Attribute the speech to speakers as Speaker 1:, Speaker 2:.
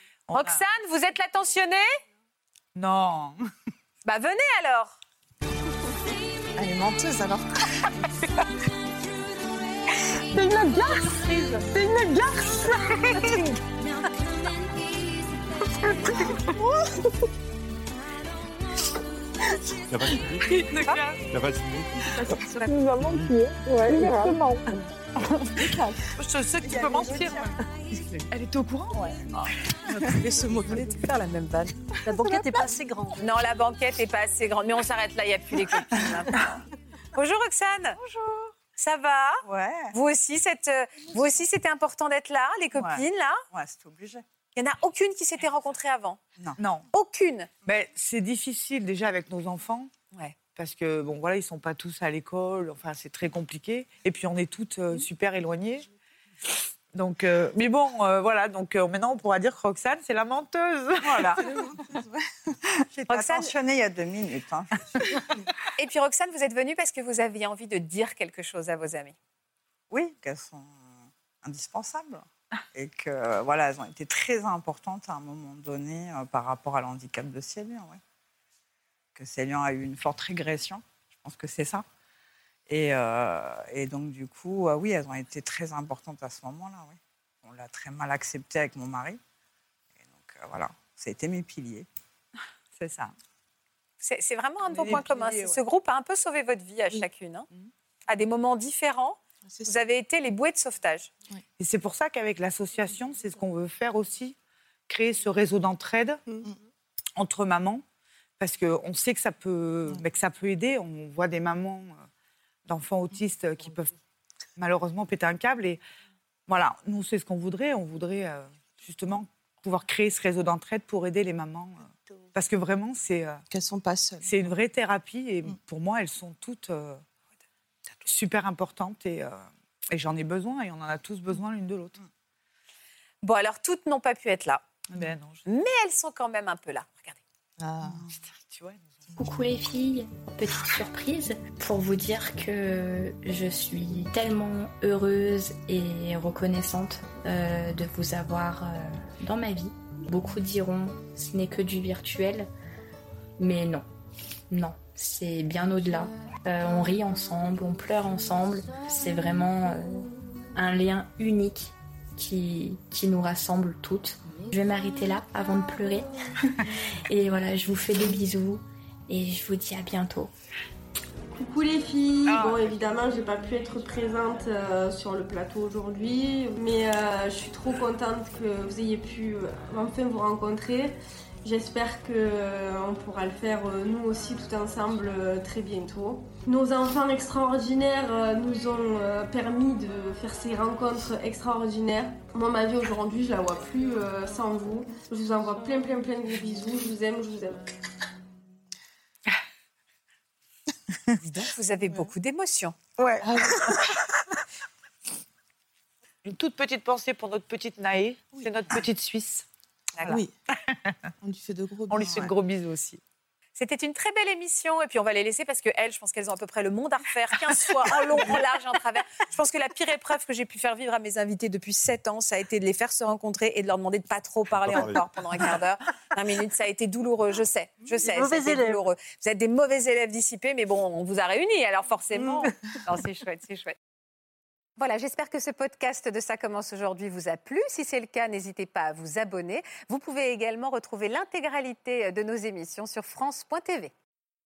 Speaker 1: On a-
Speaker 2: Roxane, vous êtes l'attentionnée
Speaker 1: Non.
Speaker 2: Bah venez alors.
Speaker 3: Elle est menteuse alors.
Speaker 4: Il n'y a pas de public, il n'y a pas de public.
Speaker 1: Je sais que tu peux mentir. Elle était au courant
Speaker 3: Et ce mot
Speaker 5: faire la même vanne. La banquette n'est pas assez grande.
Speaker 2: Non, la banquette n'est pas assez grande. Mais on s'arrête là, il n'y a plus les copines. maintenant. Bonjour Roxane. Bonjour. Ça va
Speaker 1: Ouais,
Speaker 2: Vous aussi, cette, euh, vous aussi, c'était important d'être là, les copines, là
Speaker 1: ouais c'est obligé.
Speaker 2: Il n'y en a aucune qui s'était rencontrée avant.
Speaker 1: Non. non.
Speaker 2: Aucune.
Speaker 1: Mais c'est difficile déjà avec nos enfants.
Speaker 2: Ouais.
Speaker 1: Parce que, bon, voilà, ils sont pas tous à l'école. Enfin, c'est très compliqué. Et puis, on est toutes euh, super éloignées. Donc, euh, mais bon, euh, voilà. Donc, euh, maintenant, on pourra dire que Roxane, c'est la menteuse. Voilà.
Speaker 6: J'étais
Speaker 2: Roxane-
Speaker 6: attentionnée il y a deux minutes. hein.
Speaker 2: Et puis Roxane, vous êtes venue parce que vous aviez envie de dire quelque chose à vos amis.
Speaker 6: Oui, qu'elles sont euh, indispensables. Et que, voilà, elles ont été très importantes à un moment donné euh, par rapport à l'handicap de Célian. ouais. Que Célian a eu une forte régression, je pense que c'est ça. Et, euh, et donc, du coup, euh, oui, elles ont été très importantes à ce moment-là. oui. On l'a très mal accepté avec mon mari. Et donc, euh, voilà, ça a été mes piliers.
Speaker 1: C'est ça.
Speaker 2: C'est c'est vraiment un de
Speaker 1: On
Speaker 2: vos
Speaker 1: est
Speaker 2: points
Speaker 1: des
Speaker 2: communs.
Speaker 1: piliers,
Speaker 2: C'est-
Speaker 1: ouais. Mm.
Speaker 2: Ce groupe a un peu sauvé votre vie à
Speaker 3: Oui.
Speaker 2: chacune. hein.
Speaker 3: Mhm.
Speaker 2: À des moments différents,
Speaker 3: C'est
Speaker 2: vous avez été les bouées de sauvetage.
Speaker 1: Et c'est pour ça qu'avec l'association, c'est ce qu'on veut faire aussi, créer ce réseau d'entraide entre mamans, parce qu'on sait que ça, peut, mais que ça peut aider. On voit des mamans euh, d'enfants autistes euh, qui peuvent malheureusement péter un câble. Et voilà, nous, c'est ce qu'on voudrait. On voudrait euh, justement pouvoir créer ce réseau d'entraide pour aider les mamans. euh, Parce que vraiment, c'est euh,
Speaker 3: qu'elles sont pas seules.
Speaker 1: c'est une vraie thérapie. Et
Speaker 3: Mm.
Speaker 1: pour moi, elles sont toutes euh, super importantes. Et, euh, et j'en ai besoin. Et on en a tous besoin l'une de l'autre.
Speaker 2: Bon, alors toutes n'ont pas pu être là,
Speaker 1: Ben non, je-
Speaker 2: mais elles sont quand même un peu là. Regardez.
Speaker 3: Ah.
Speaker 1: tu vois,
Speaker 7: Coucou les filles, petite surprise pour vous dire que je suis tellement heureuse et reconnaissante euh, de vous avoir euh, dans ma vie. Beaucoup diront ce n'est que du virtuel, mais non. Non, c'est bien au-delà. Euh, on rit ensemble, on pleure ensemble. C'est vraiment euh, un lien unique qui, qui nous rassemble toutes. Je vais m'arrêter là avant de pleurer. et voilà, je vous fais des bisous et je vous dis à bientôt.
Speaker 8: Coucou les filles.
Speaker 1: Ah.
Speaker 8: Bon, évidemment, j'ai pas pu être présente euh, sur le plateau aujourd'hui, mais euh, je suis trop contente que vous ayez pu euh, enfin vous rencontrer. J'espère que euh, on pourra le faire euh, nous aussi tout ensemble euh, très bientôt. Nos enfants extraordinaires euh, nous ont euh, permis de faire ces rencontres extraordinaires. Moi, ma vie aujourd'hui, je la vois plus euh, sans vous. Je vous envoie plein, plein, plein de bisous. Je vous aime, je vous aime.
Speaker 2: Ah, Dis donc, vous avez beaucoup d'émotions.
Speaker 6: Ouais.
Speaker 1: Une toute petite pensée pour notre petite Naé. C'est notre petite Suisse.
Speaker 2: Voilà.
Speaker 3: Oui. On lui fait de gros
Speaker 1: On lui
Speaker 3: bisous,
Speaker 1: fait de
Speaker 3: ouais.
Speaker 1: gros bisous aussi.
Speaker 2: C'était une très belle émission. Et puis, on va les laisser parce que elles, je pense qu'elles ont à peu près le monde à refaire, 15 fois, en long, en large, en travers. Je pense que la pire épreuve que j'ai pu faire vivre à mes invités depuis 7 ans, ça a été de les faire se rencontrer et de leur demander de pas trop parler
Speaker 4: parler.
Speaker 2: encore pendant un quart d'heure, 20 minutes. Ça a été douloureux, je sais. Je sais.
Speaker 5: mauvais
Speaker 2: ça a été
Speaker 5: élèves.
Speaker 2: douloureux. Vous êtes des mauvais élèves dissipés, mais bon, on vous a réunis, alors forcément.
Speaker 5: Mm.
Speaker 2: Non, c'est chouette, c'est chouette. Voilà, j'espère que ce podcast de Ça commence aujourd'hui vous a plu. Si c'est le cas, n'hésitez pas à vous abonner. Vous pouvez également retrouver l'intégralité euh, de nos émissions sur France.tv.